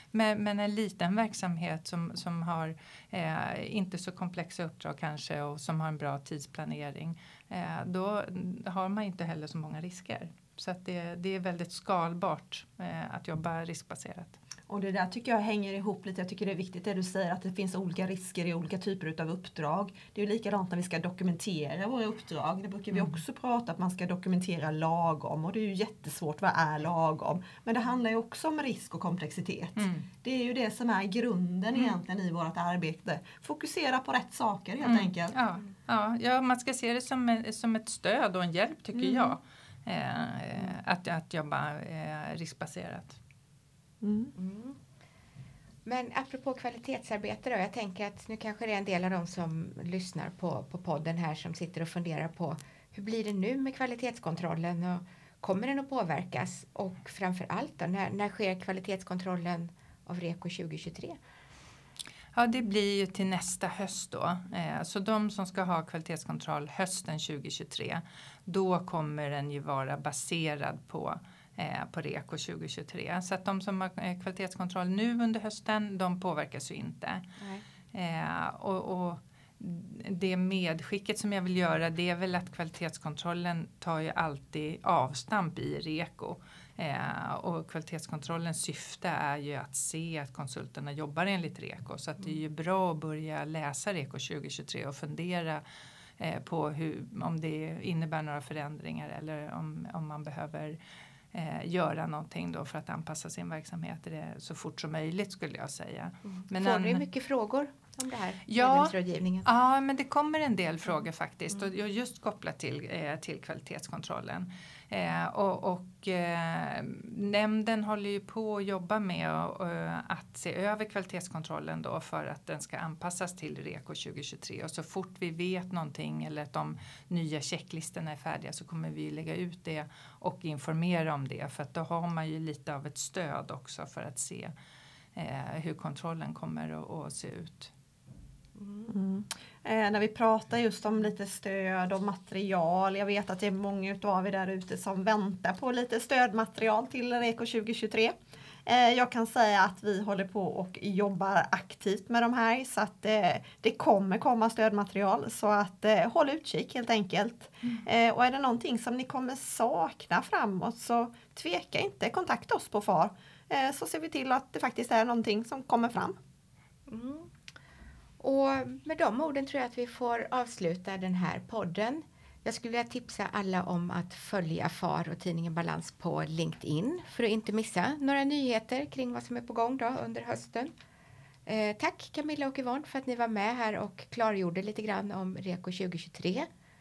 Men, men en liten verksamhet som, som har eh, inte så komplexa uppdrag kanske och som har en bra tidsplanering. Eh, då har man inte heller så många risker. Så att det, det är väldigt skalbart eh, att jobba riskbaserat. Och det där tycker jag hänger ihop lite. Jag tycker det är viktigt det du säger att det finns olika risker i olika typer av uppdrag. Det är ju likadant när vi ska dokumentera våra uppdrag. Det brukar vi mm. också prata att man ska dokumentera lagom och det är ju jättesvårt. Vad är lagom? Men det handlar ju också om risk och komplexitet. Mm. Det är ju det som är grunden mm. egentligen i vårt arbete. Fokusera på rätt saker helt mm. enkelt. Ja. Ja, ja, man ska se det som, som ett stöd och en hjälp tycker mm. jag. Eh, att, att jobba eh, riskbaserat. Mm. Mm. Men apropå kvalitetsarbete då, jag tänker att nu kanske det är en del av de som lyssnar på, på podden här som sitter och funderar på hur blir det nu med kvalitetskontrollen och kommer den att påverkas? Och framför allt då, när, när sker kvalitetskontrollen av REKO 2023? Ja, det blir ju till nästa höst då. Eh, så de som ska ha kvalitetskontroll hösten 2023, då kommer den ju vara baserad på på REKO 2023. Så att de som har eh, kvalitetskontroll nu under hösten, de påverkas ju inte. Eh, och, och, det medskicket som jag vill göra det är väl att kvalitetskontrollen tar ju alltid avstamp i REKO. Eh, och kvalitetskontrollens syfte är ju att se att konsulterna jobbar enligt REKO. Så att det är ju bra att börja läsa REKO 2023 och fundera eh, på hur, om det innebär några förändringar eller om, om man behöver eh, göra någonting då för att anpassa sin verksamhet det så fort som möjligt skulle jag säga. Mm. Men Får du mycket frågor om det här? Ja. Ja, men det kommer en del frågor faktiskt och just kopplat till, eh, till kvalitetskontrollen. Eh, och och eh, nämnden håller ju på att jobba med eh, att se över kvalitetskontrollen då för att den ska anpassas till REKO 2023 och så fort vi vet någonting eller att de nya checklistorna är färdiga så kommer vi lägga ut det och informera om det för att då har man ju lite av ett stöd också för att se eh, hur kontrollen kommer att, att se ut. Mm. Eh, när vi pratar just om lite stöd och material. Jag vet att det är många av er där ute som väntar på lite stödmaterial till REKO 2023. Eh, jag kan säga att vi håller på och jobbar aktivt med de här så att eh, det kommer komma stödmaterial så att eh, håll utkik helt enkelt. Eh, och är det någonting som ni kommer sakna framåt så tveka inte, kontakta oss på FAR så ser vi till att det faktiskt är någonting som kommer fram. Mm. Och med de orden tror jag att vi får avsluta den här podden. Jag skulle vilja tipsa alla om att följa FAR och tidningen Balans på LinkedIn för att inte missa några nyheter kring vad som är på gång då under hösten. Eh, tack Camilla och Yvonne för att ni var med här och klargjorde lite grann om REKO 2023.